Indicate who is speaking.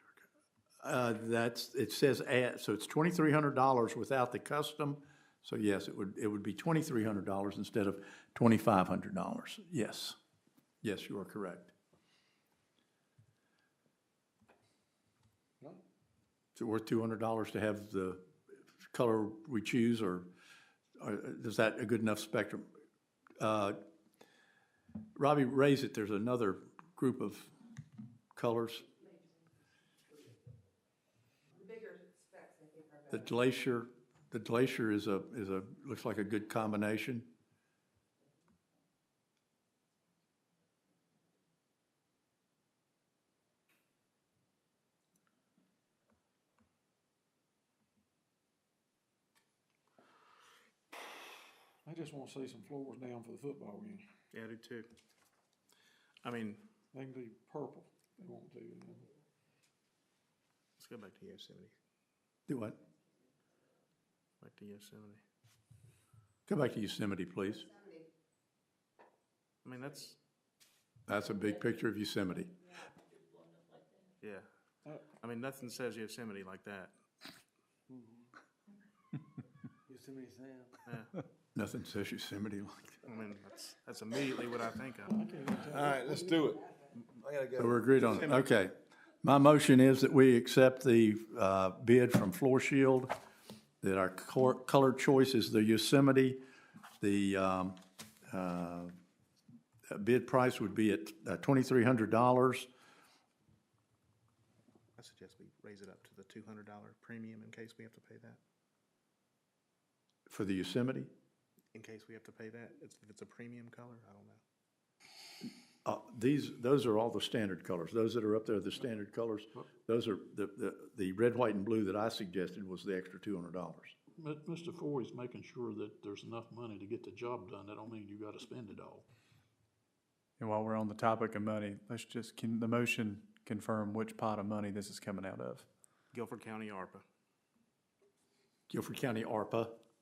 Speaker 1: Uh, that's, it says add, so it's twenty-three hundred dollars without the custom. So yes, it would, it would be twenty-three hundred dollars instead of twenty-five hundred dollars. Yes. Yes, you are correct. Is it worth two hundred dollars to have the color we choose or, or is that a good enough spectrum? Uh, Robbie, raise it. There's another group of colors.
Speaker 2: The bigger specs, I think, are
Speaker 1: The
Speaker 2: better.
Speaker 1: glacier, the glacier is a, is a, looks like a good combination.
Speaker 3: I just wanna see some floors down for the football game.
Speaker 4: Yeah, I do too. I mean,
Speaker 3: They can do purple, if they want to. and then-
Speaker 4: let's go back to Yosemite,
Speaker 1: Do what?
Speaker 4: back to Yosemite.
Speaker 1: Go back to Yosemite, please.
Speaker 4: I mean, that's,
Speaker 1: That's a big picture of Yosemite.
Speaker 4: yeah. I mean, nothing says Yosemite like that.
Speaker 1: Nothing says Yosemite like
Speaker 4: I mean, that's, that's immediately what I think of.
Speaker 5: All right, let's do it. I gotta
Speaker 1: that. So we're agreed on it. Okay. My motion is that we accept the uh, bid from Floor Shield, that our cor- color choice is the Yosemite. The um, uh, bid price would be at uh, $2,300.
Speaker 4: I suggest we raise it up to the two hundred dollar premium in case we have to pay that.
Speaker 1: For the Yosemite?
Speaker 4: In case we have to pay that, if if it's a premium color, I don't know.
Speaker 1: Uh, These, those are all the standard colors. Those that are up there are the standard colors. Those are, the, the, the red, white, and blue that I suggested was the extra two hundred dollars.
Speaker 6: But Mr. Forey's making sure that there's enough money to get the job done, that don't mean you gotta spend it all.
Speaker 7: And while we're on the topic of money, let's just, can the motion confirm which pot of money this is coming out of?
Speaker 4: Guilford County ARPA,
Speaker 1: Guilford County ARPA,